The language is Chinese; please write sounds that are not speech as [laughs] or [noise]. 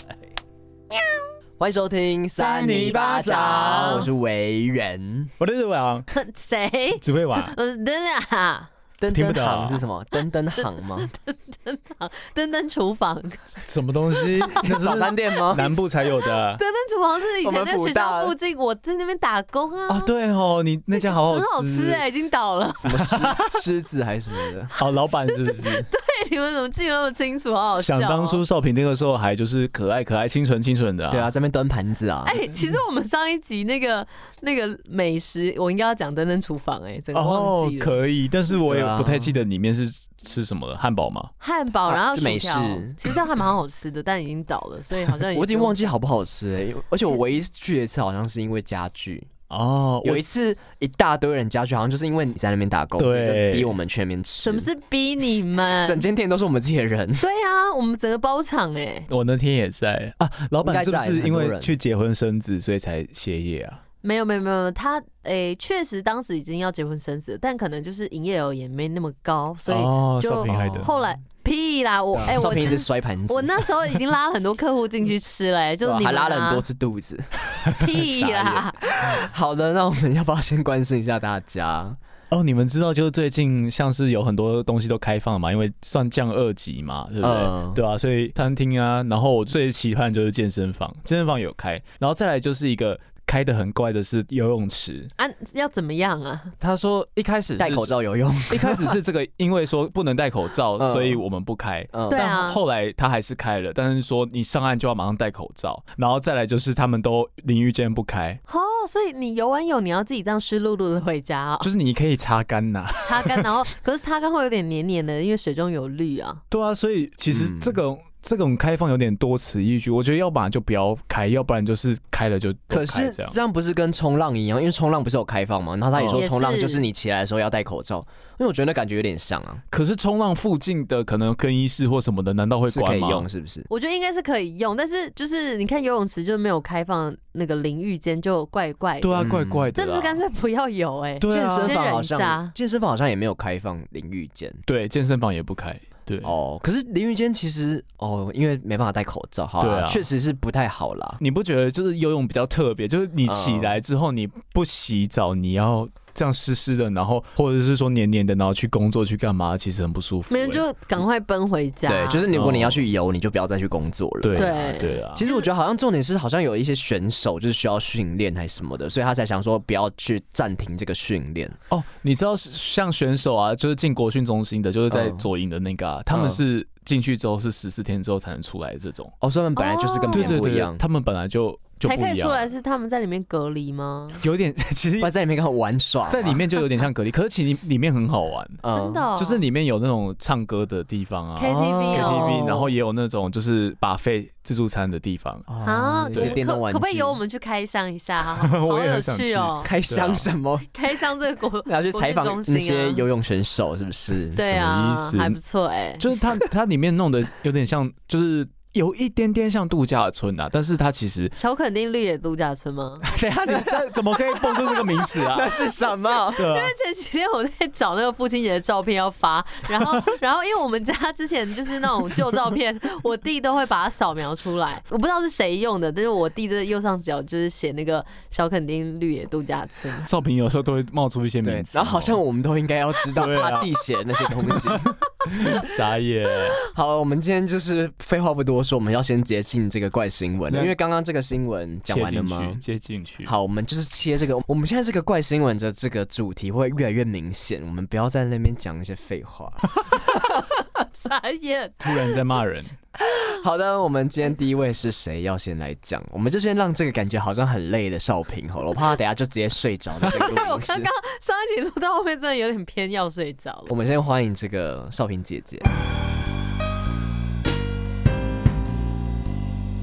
欢迎收听扇你巴掌我是维人。我的日文啊谁？，只会玩 [laughs] 呃，等等啊，登听登不懂啊行是什么？登登行 [laughs] 吗？登登厨 [laughs] 房，登。什么 [laughs] 东西？那早餐是店吗？南部才有的 [laughs] 登厨房是以我前们在福学大校附近，我在那边打工啊，哦，对哦，你那家好很好吃吃欸哎、，已经倒了。 [laughs] 什么 [laughs] 狮狮子还是什么的？好老板是不 [laughs] 是？哎你们怎么记得那么清楚？好好笑、想哦。当初少平那个时候还就是可爱可爱、清纯清纯的。对啊，，在那边端盘子啊哎、。 [laughs] 其实我们上一集那个那个美食，我应该要讲登登厨房、哎，整个哦忘记，了。可以，但是我也对啊不太记得里面是吃什么了，汉堡吗？汉堡，啊然后就薯美条式，其实它还蛮好吃的，但已经倒了，所以好像也我已经不用忘记好不好吃哎、而且我唯一去一次好像是因为家具，哦，有我一次一大堆人家具，好像就是因为你在那边打工，对所以就逼我们去那边吃。什么？是逼你整们？间店都是我们自己的人，对啊，我们整个包场哎、我那天也在啊，老板是不应是该在因很多为人去结婚生子所以才歇业啊？没有没有没有，他诶确、实当时已经要结婚生子了，但可能就是营业额也没那么高，所以哦，啊就少平害的。后来、屁啦，我 [laughs] 哎、少我平一直真摔盘子，我那时候已经拉了很多客户进去吃了、哎就对是啊你还们拉了很多啊次肚 [laughs] 子。屁啦，好的，那我们要不要先关心一下大家？哦，你们知道，就是最近像是有很多东西都开放嘛，因为算降二级嘛，对不对？嗯对啊，所以餐厅啊，然后我最期盼就是健身房，健身房有开，然后再来就是一个开的很怪的是游泳池。啊要怎么样啊？他说一开始是戴口，罩游泳， [laughs] 一开始是这个，因为说不能戴口罩，嗯所以我们 [laughs] 不开。嗯对啊哦但后来他还是开了，但是说你上岸就要马上戴口罩，然后再来就是他们都淋浴间不开，哦，所以你游完泳你要自己这样湿漉漉的回家 [laughs] 哦，就是你可以擦干呐、擦干，然后可是擦干会有点黏黏的，因为水中有氯啊。对啊，所以其实嗯这种、这种开放有点多此一举，我觉得要不然就不要开，要不然就是开了就都可开是这样。哦这样不是跟冲浪一样？因为冲浪不是有开放吗？然后他也说也是冲浪就是你起来的时候要戴口罩，因为我觉得那感觉有点像啊，可是冲浪附近的可能更衣室或什么的，难道会是可关以吗？用是不是？我觉得应该是可以用，但是就是你看游泳池就没有开放那个淋浴间，就怪怪的。对啊，嗯怪怪的这啦。次干脆不要有哎、对健啊身，房好直接忍一下像健身房好像也没有开放淋浴间对健身房也不开。对，哦，可是淋浴间其实哦，因为没办法戴口罩，好对啦，啊确、实是不太好啦。你不觉得就是游泳比较特别？就是你起来之后你不洗澡，你要这样湿湿的，然后或者是说黏黏的，然后去工作去干嘛，其实很不舒服、没有欸就赶快奔回家。对，啊就是如果你哦要去游，你就不要再去工作了。对啊对对啊。其实我觉得好像重点是，好像有一些选手就是需要训练还是什么的，所以他才想说不要去暂停这个训练。哦，你知道是像选手啊，就是进国训中心的，就是在嗯左营的那个、啊，他们嗯是进去之后是十四天之后才能出来的这种。哦，所以他们本来就是跟别对人对不一对样，，他们本来就就才不可一以样出，来是他们在里面隔离吗？有点 [laughs] 其实不然在里面跟他玩耍嘛，在里面就有点像隔离，可是其实里面很好玩，嗯真的、哦，就是里面有那种唱歌的地方啊 KTV 哦 KTV，然后也有那种就是把费自助餐的地方。啊，哦有可些电动可玩可不可以具由我们去开箱一下？好 [laughs] 好我也有很想趣去哦，开箱什 [laughs] 么？开箱这个国然后去采访国际那中心啊些游泳选手，是不是？对什么啊意，思还不错哎、就是它它里面弄的有点像，就是有一点点像度假村啊，但是它其实小肯定绿野度假村吗？ [laughs] 等下你这怎么可以蹦出这个名词啊？ [laughs] 那是什么？ [laughs] 对 [laughs] 啊，前几天我在找那个父亲节的照片要发，然后 [laughs] 然后因为我们家之前就是那种旧照片， [laughs] 我弟都会把它扫描出来，我不知道是谁用的，但是我弟这右上角就是写那个小垦丁绿野度假村。少平有时候都会冒出一些对名，字哦，然后好像我们都应该要知道对啊他弟写的那些东 [laughs] 西。傻 [laughs] 眼，好，我们今天就是废话不多说，我们要先接近这个怪新闻了，那因为刚刚这个新闻讲切完了进吗去，？接进去。好，我们就是切这个，我们现在这个怪新闻的这个主题会越来越明显，我们不要在那边讲一些废话。 [laughs] 傻眼，突然在骂 [laughs] 人， [laughs] 好的，我们今天第一位是谁要先来讲？我们就先让这个感觉好像很累的少平好了，我怕他等下就直接睡着在这个录我音室刚。刚上一集录到后面真的有点偏要睡着 [laughs] 了。 [laughs] 我们先欢迎这个少平姐姐。